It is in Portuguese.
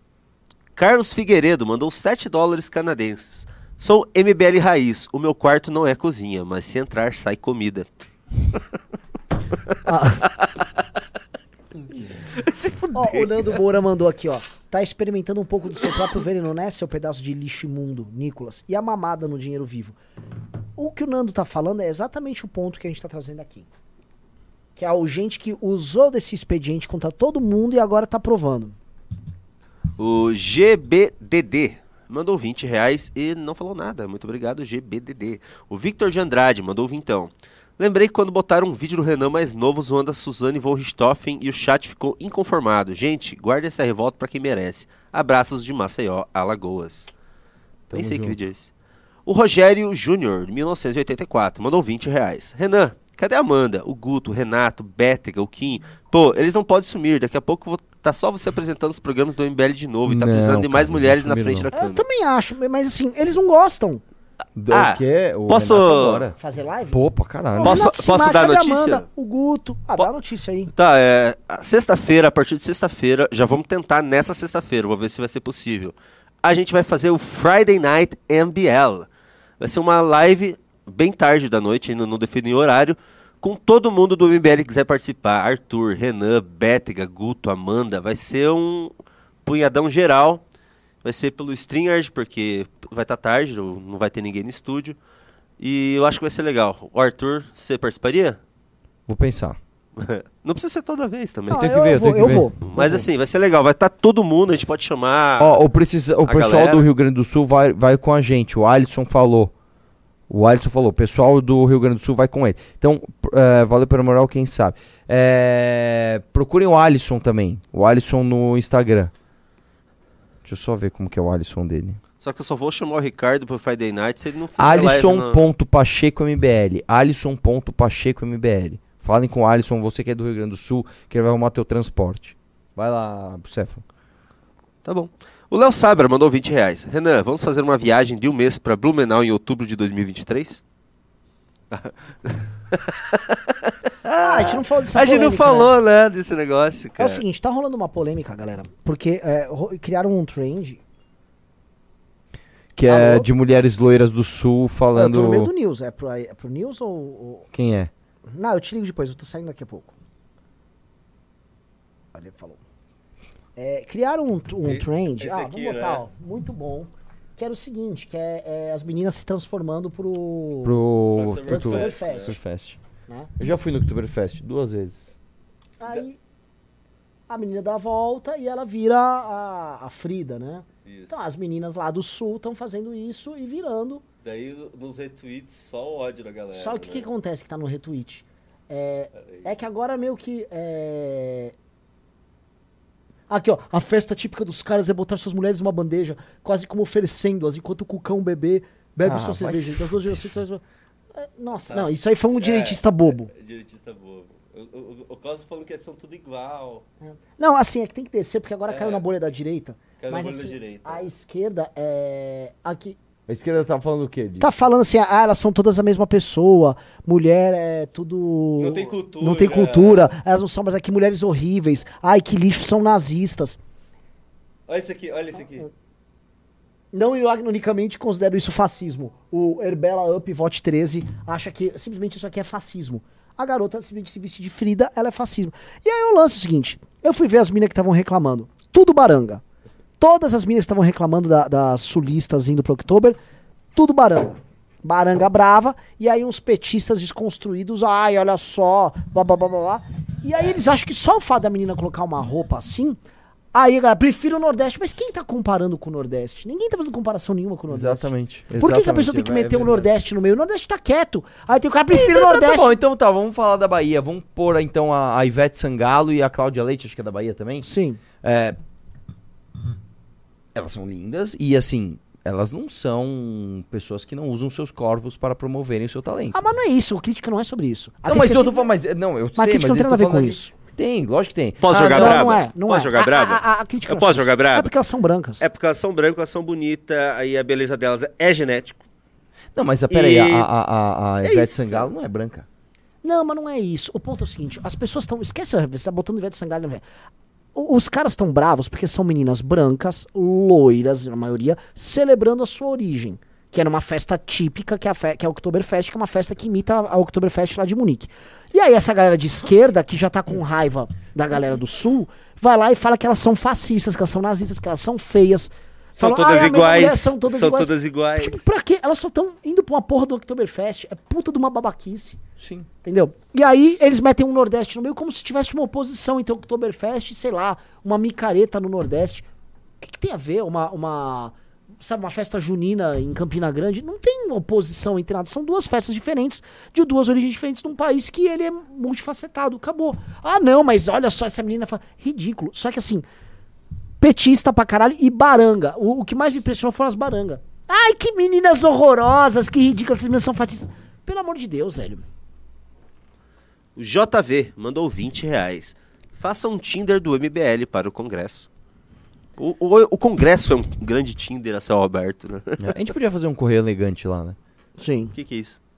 Carlos Figueiredo mandou 7 dólares canadenses. Sou MBL Raiz. O meu quarto não é cozinha, mas se entrar, sai comida. Ó, o Nando Moura mandou aqui, ó. Tá experimentando um pouco do seu próprio veneno, né, seu pedaço de lixo imundo, Nicolas? E a mamada no dinheiro vivo. O que o Nando tá falando é exatamente o ponto que a gente tá trazendo aqui. Que é o gente que usou desse expediente contra todo mundo e agora tá provando. O GBDD mandou 20 reais e não falou nada. Muito obrigado, GBDD. O Victor de Andrade mandou vintão. Lembrei que quando botaram um vídeo do Renan mais novo zoando a Suzane von Richthofen e o chat ficou inconformado. Gente, guarde essa revolta pra quem merece. Abraços de Maceió, Alagoas. Nem Tamo sei que junto. vídeo é esse. O Rogério Júnior, de 1984, mandou 20 reais. Renan, cadê a Amanda, o Guto, o Renato, o Bétega, o Kim? Pô, eles não podem sumir. Daqui a pouco vou- tá só você apresentando os programas do MBL de novo e tá Não, precisando de mais cara, mulheres na frente não. da Eu câmera. também acho, mas assim, eles não gostam. Do Ah, quê? O posso-. Fazer live? Pô, pra caralho. Posso- Renato posso dar notícia? Amanda? O Guto. Ah, Po- dá a notícia aí. Tá, é. Sexta-feira, a partir de sexta-feira, já vamos tentar nessa sexta-feira, vou ver se vai ser possível. A gente vai fazer o Friday Night MBL. Vai ser uma live bem tarde da noite, ainda não defini o horário, com todo mundo do MBL que quiser participar. Arthur, Renan, Bétega, Guto, Amanda. Vai ser um punhadão geral. Vai ser pelo StreamYard, porque vai estar tarde, não não vai ter ninguém no estúdio. E eu acho que vai ser legal. O Arthur, você participaria? Vou pensar. Não precisa ser toda vez também. Não, tenho que eu ver, eu vou, que eu ver. vou. Mas assim, vai ser legal. Vai estar todo mundo, a gente pode chamar. Ó, o, precisa, o a pessoal galera- do Rio Grande do Sul vai, vai com a gente. O Alisson falou. O Alisson falou. O pessoal do Rio Grande do Sul vai com ele. Então, é, valeu pela moral, quem sabe. É, procurem o Alisson também. O Alisson no Instagram. Deixa eu só ver como que é o Alisson dele. Só que eu só vou chamar o Ricardo pro Friday Night se ele não fizer Alisson.pachecombl. Alisson.pachecombl. Falem com o Alisson, você que é do Rio Grande do Sul, que ele vai arrumar teu transporte. Vai lá, Cefo. Tá bom. O Léo Sabra mandou 20 reais. Renan, vamos fazer uma viagem de um mês pra Blumenau em outubro de 2023? Ah, a gente não falou dessa a gente não polêmica, né? falou, né, desse negócio, É cara. o seguinte, tá rolando uma polêmica, galera. Porque é, criaram um trend. Que é Alô? de mulheres loiras do sul Eu falando. tô no meio do news. É pro, é pro news ou, ou- Quem é? Não, eu te ligo depois. Eu tô saindo daqui a pouco. Olha, ele falou. É, criaram um, um trend. esse Ah, aqui, vamos botar, né? ó. Muito bom. Que era o seguinte, que é, é as meninas se transformando pro... Pro Oktoberfest. Né? Eu já fui no Oktoberfest duas vezes. Aí a menina dá a volta e ela vira a, a Frida, né? Isso. Então as meninas lá do sul estão fazendo isso e virando. Daí nos retweets só o ódio da galera. Só que o que, que acontece que tá no retweet? É, é que agora meio que. é, Aqui, ó. A festa típica dos caras é botar suas mulheres numa bandeja, quase como oferecendo-as, enquanto o cucão bebê bebe Ah, sua cerveja. Então, as duas gerações- É, Nossa, não, isso aí foi um direitista bobo. Direitista bobo. O, o, o Cosmo falando que são tudo igual. Não, assim, é que tem que descer, porque agora É. caiu na bolha da direita. Caiu na mas bolha da assim, direita. a esquerda é. Aqui. A esquerda tá falando o quê? De- Tá falando assim, ah, elas são todas a mesma pessoa, mulher é tudo... Não tem cultura. Não tem cultura, elas não são, mas aqui mulheres horríveis, ai que lixo, são nazistas. Olha esse aqui, olha esse aqui. Não ironicamente considero isso fascismo. O Herbela Up Vote 13 acha que simplesmente isso aqui é fascismo. A garota simplesmente se vestir de Frida, ela é fascismo. E aí eu lanço o seguinte: eu fui ver as minas que estavam reclamando. Tudo baranga. Todas as minas que estavam reclamando da- das sulistas indo pro Oktober, tudo baranga. Baranga brava, e aí uns petistas desconstruídos, ai, olha só, blá blá blá blá blá. E aí eles acham que só o fato da menina colocar uma roupa assim, aí, galera, prefiro o Nordeste. Mas quem tá comparando com o Nordeste? Ninguém tá fazendo comparação nenhuma com o Nordeste. Exatamente. Por que, que a exatamente, pessoa tem que é meter o verdade. Nordeste no meio? O Nordeste tá quieto. Aí tem o cara, prefiro o Tá, tá Nordeste. bom, então tá, vamos falar da Bahia. Vamos pôr então a, a Ivete Sangalo e a Cláudia Leite, acho que é da Bahia também. Sim. É, elas são lindas e assim, elas não são pessoas que não usam seus corpos para promoverem o seu talento. Ah, mas não é isso. A crítica não é sobre isso. A não, mas crítica eu tô é falando, mas não, eu Mas a sei, crítica não mas tem nada a ver com falando isso. que- Tem, lógico que tem. Posso Ah, jogar não, braba? não é. Não Posso é. jogar A- braba? A, a, a crítica Eu não é posso sobre jogar isso. braba? É porque elas são brancas. É porque elas são brancas, elas são bonitas, aí a beleza delas é genético. Não, mas ah, peraí, E- a, a, a, a É Ivete isso, Sangalo não é branca. Não, mas não é isso. O ponto é o seguinte: as pessoas estão. Esquece, você tá botando Ivete Sangalo. na- O- Os caras estão bravos porque são meninas brancas, loiras, na maioria, celebrando a sua origem. Que era uma festa típica, que é a, fe que é a Oktoberfest, que é uma festa que imita a a Oktoberfest lá de Munique. E aí, essa galera de esquerda, que já tá com raiva da galera do sul, vai lá e fala que elas são fascistas, que elas são nazistas, que elas são feias. São todas "Ai, a minha iguais. mulher São todas iguais. todas iguais. Tipo, pra quê? Elas só estão indo pra uma porra do Oktoberfest. É puta de uma babaquice. Sim. Entendeu? E aí eles metem um Nordeste no meio como se tivesse uma oposição entre o Oktoberfest e, sei lá, uma micareta no Nordeste. O que, que tem a ver? Uma, uma. Sabe, uma festa junina em Campina Grande? Não tem oposição entre nada. São duas festas diferentes, de duas origens diferentes, num país que ele é multifacetado. Acabou. Ah, não, mas olha só, essa menina fala. Ridículo. Só que assim, petista pra caralho e baranga. O, o que mais me impressionou foram as barangas. Ai, que meninas horrorosas, que ridículas, essas meninas são fatistas. Pelo amor de Deus, velho. O JV mandou 20 reais. Faça um Tinder do MBL para o Congresso. O, o, o Congresso é um grande Tinder a céu aberto, né? É, A gente podia fazer um correio elegante lá, né? Sim. O que, que é isso?